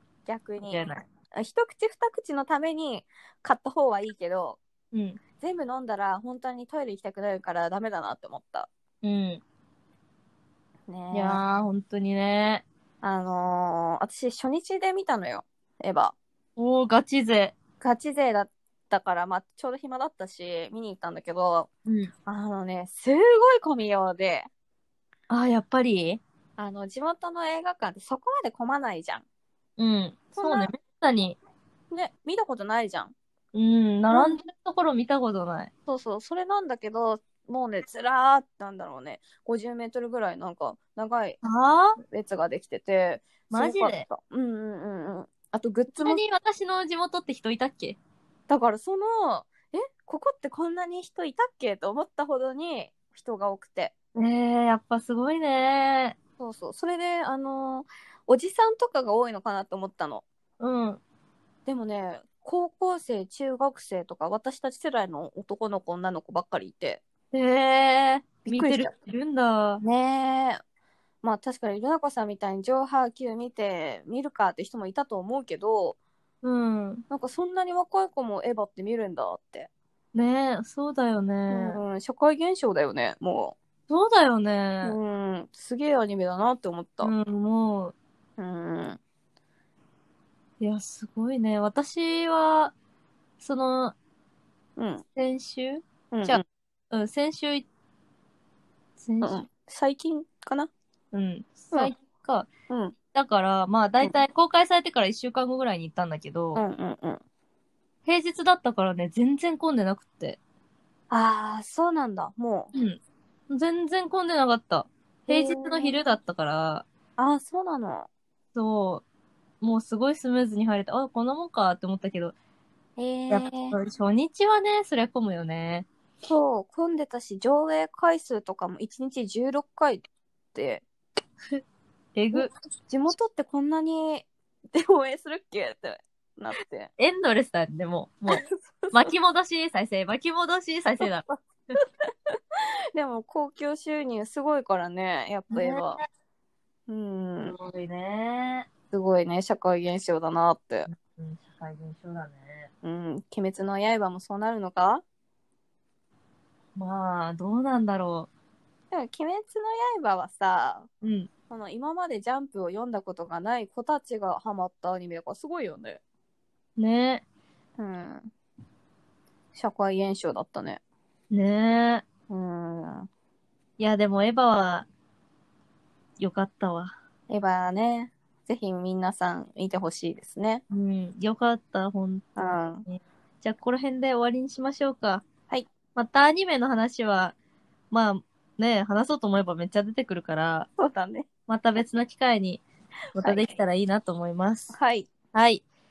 逆みにた。いな。一口二口のために買った方はいいけど、うん。全部飲んだら本当にトイレ行きたくなるからダメだなって思った。うん。ねいやー、本当にね。あのー私初日で見たのよ、エヴァ。おー、ガチ勢。ガチ勢だったから、まあ、ちょうど暇だったし、見に行ったんだけど、うん。あのね、すごい混みようで、あー、やっぱりあの地元の映画館ってそこまで混まないじゃうん。そうね、めったに。ん。ね、見たことないじゃん。うん、並んでるところ見たことない。そうそう、それなんだけど、もうね、ずらーってなんだろうね、50メートルぐらいなんか長いあー列ができてて、マジですごかったうんうんうんうん。あとグッ本ズ当も、に私の地元って人いたっけだからその、え、ここってこんなに人いたっけと思ったほどに人が多くて。えー、やっぱすごいねそうそう、それで、あのーおじさんとかが多いのかなと思ったの。うん。でもね、高校生、中学生とか、私たち世代の男の子、女の子ばっかりいて。へえー、び見っくりてるした人いるんだ。ねえ。まあ確かに、ルナコさんみたいに上波球見て、見るかって人もいたと思うけど、うん。なんかそんなに若い子もエヴァって見るんだって。ねえ、そうだよね。うん、うん、社会現象だよね、もそうだよう。ね。うん、すげえアニメだなって思った。ううんん、もう、うん、いや、すごいね。私は、その、うん、先週うん。じゃあうん、先週い、先う週、ん、最近かなうん、最近か。うん、だから、まあ、大体公開されてから1週間後ぐらいに行ったんだけど、うん、うん、うん。平日だったからね、全然混んでなくって。ああ、そうなんだ、もう。うん。全然混んでなかった。平日の昼だったから、ああ、そうなの。そう、もうすごいスムーズに入れた。あ、こんなもんかって思ったけど、ええやっぱ初日はね、そりゃ混むよね。そう、混んでたし、上映回数とかも1日16回って、えぐ。 地元ってこんなにで応援するっけってなって。エンドレスだよね、もう。も う。巻き戻し、再生、巻き戻し、再生だ。でも、公共収入すごいからね、やっぱ映画。うん、 すごいね。すごいね、社会現象だなって。うん、社会現象だね。うん、鬼滅の刃もそうなるのかまあ、どうなんだろでも、鬼滅の刃はさ、う。うん。この今までジャンプを読んだことがない子たちがハマったアニメだからすごいよね。ねうん。社会現象だったね。ねうん。いや、でもエヴァは、よかったわ。エヴァね、ぜひ皆さん見てほしいですね。うん、よかった、ほんうん。じゃあ、ここら辺で終わりにしましょうか。はい。またアニメの話は、まあ、ね話そうと思えばめっちゃ出てくるから、そうだね。また別の機会に、またできたらいいなと思います。はい。はい。